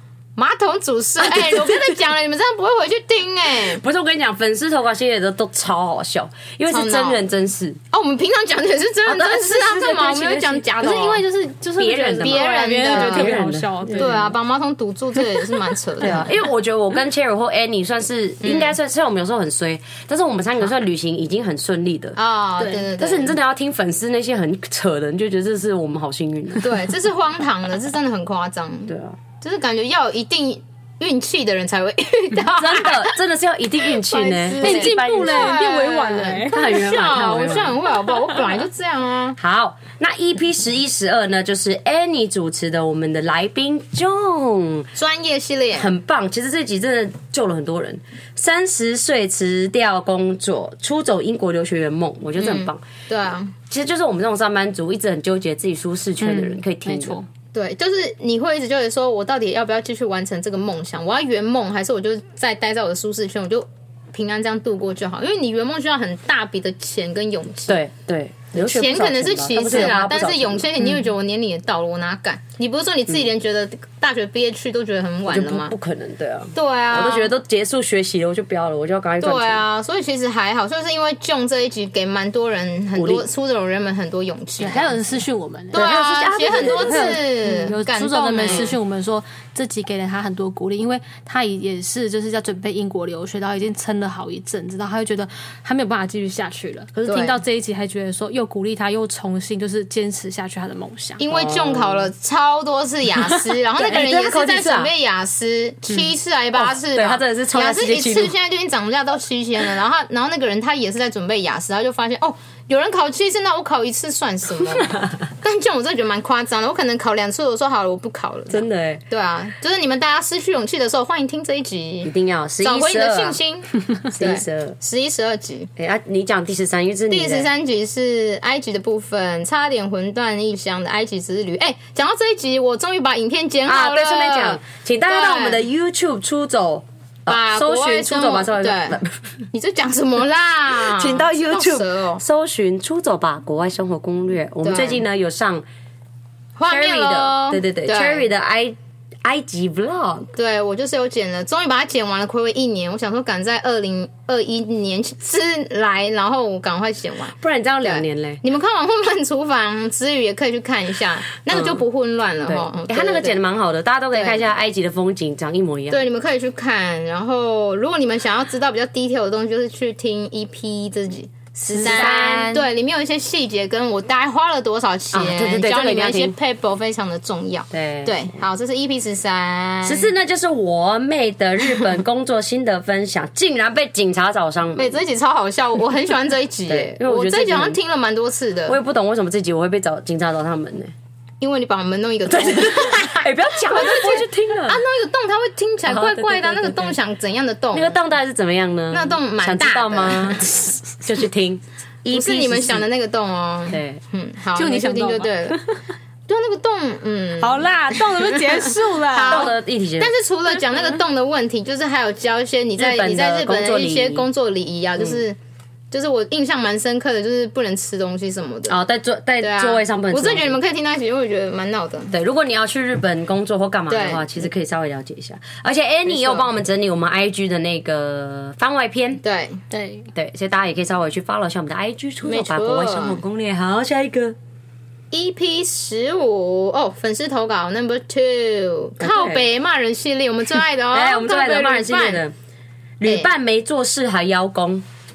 马桶主事，哎、我跟你讲了，你们真的不会回去听哎、不是我跟你讲，粉丝投稿系列的都超好笑，因为超是闹真人真事。哦，我们平常讲的也是真人哦对真事啊，是是干嘛？对我不起们有讲假的、可哦，是因为就是就是别人的嘛啊别人的别人觉得特别好别笑，对啊，把马桶堵住，这也是蛮扯 的。对啊，因为我觉得我跟 Cherry 或 Annie 算是应该算，虽然我们有时候很衰，但是我们三个算旅行已经很顺利的。啊、对对对，但是你真的要听粉丝那些很扯的，你就觉得这是我们好幸运的。啊对，这是荒唐的，这真的很夸张，对啊，就是感觉要有一定运气的人才会遇到。 真的真的是要一定运气呢。粉丝不哎是你进一般步人了对变委婉了欸哎开太玩笑，委我婉了现在很会好不好？我本来就这样啊。好，那 EP 十一、十二呢，就是 Annie 主持的我们的来宾 John，专业系列，很棒。其实这集真的救了很多人。三十岁辞掉工作，出走英国留学圆梦，我觉得这很棒。对啊，其实就是我们这种上班族一直很纠结自己舒适圈的人，嗯可以听没的错。对，就是你会一直就会说，我到底要不要继续完成这个梦想？我要圆梦，还是我就再待在我的舒适圈，我就平安这样度过就好？因为你圆梦需要很大笔的钱跟勇气。对对，留学不钱少可能是吧其他不次是有啦花，不但少是钱嗯勇吗气你定会觉得我年龄也到了，我哪敢？你不是说你自己连觉得大学毕业去都觉得很晚了吗不？可能，对啊。对啊，我都觉得都结束学习了，我就不要了，我就要赶快赚对钱。啊，所以其实还好，就是因为 John 这一集给蛮多人很鼓多励出走人们很多勇气，还有人私讯我们，对啊，还有写很多还有次，有感出走的动们欸私讯我们说，这集给了他很多鼓励，因为他也也是就是要准备英国留学，然后已经撑了好一阵子，然后他就觉得他没有办法继续下去了。可是对听到这一集，还觉得说又鼓励他，又重新就是坚持下去他的梦想。因为 John 考了超多次雅思，然后那个人哦对也他考是几在次啊哦准备雅思七次还是八次吧，对他真的是冲雅在思世界一纪次录现在就已经涨价到七千了，然后他然后那个人他也是在准备雅思，他就发现哦，有人考七次，那我考一次算什 么？但 John 我真的觉得蛮夸张的，我可能考两次，我说好了，我不考了。真的哎，对啊，就是你们大家失去勇气的时候，欢迎听这一集，一定要十一找回你十的二信啊，心。 十一十二。十一、十二集，哎啊，你讲第十三，因为这是你第的十，三集是埃及的部分，差点魂断异乡的埃及之旅。哎、讲到这一集，我终于把影片剪啊，好了。对，顺便讲，请大家到我们的对 YouTube 出走，把啊搜国外寻生出活走吧，搜对，啊你在讲什么啦？ 请到放蛇哦 YouTube 搜寻“出走吧国外生活攻略”。我们对最近呢有上画面 Cherry 的喽，，对对对对，Cherry 的埃埃及 Vlog，对我就是有剪了，终于把它剪完了，暌违一年。我想说，赶在二零二一年之来，然后我赶快剪完。不然你这样两年嘞。你们看完《混乱厨房之余》也可以去看一下，那个就不混乱了对，哈。嗯哎他那个对对剪的蛮好的，大家都可以看一下埃及的风景，长一模一样。对，你们可以去看。然后，如果你们想要知道比较 detail 的东西，就是去听 E EP 自己。十13对，里面有一些细节，跟我大概花了多少钱，啊对对对教这你个们一一些定 paper 非常的重要。对对，好，这是 EP 十三，十四呢，就是我妹的日本工作心得分享，竟然被警察找 上对门。这一集超好笑，我很喜欢这 一集耶对，因为我觉得这这一一集集好像很听了蛮多次的我，也不懂为什么自己我会被找警察找上门 呢、因为你把门弄一个洞，哎、不要讲了，我就不会去听了。 啊，弄一个洞，它会听起来哦怪怪的啊，对对对那个对洞想怎样的洞？那个洞到底是怎么样呢？那个洞蛮想大的知道 吗？就去听，不不是你们想的那个洞哦。对。嗯，好，就你们想去听到就吧对了。 对，那个洞，嗯，好啦，到了就结束 了。道德议题节目但是除了讲那个洞的问题，就是还有教一些你在日本的你在日本工作礼仪嗯的一些工作礼仪啊，就是就是我印象蛮深刻的，就是不能吃东西什么的。哦，在座对在啊，座位上不能我吃真东西。的觉得你们可以听到一起，因为我觉得蛮闹的。对，如果你要去日本工作或干嘛的话，对其实可以稍微了解一下。而且 Annie 也有帮我们整理我们 IG 的那个番外篇，对，对，对，所以大家也可以稍微去 follow 一下我们的 IG，出走没吧错国外生活攻略。好，下一个 EP E 十五哦，粉丝投稿 Number Two，啊对哎靠北骂人系列，我们最爱 的哦，来，我们最爱靠的北骂人系列旅伴，的旅伴没做事还邀功，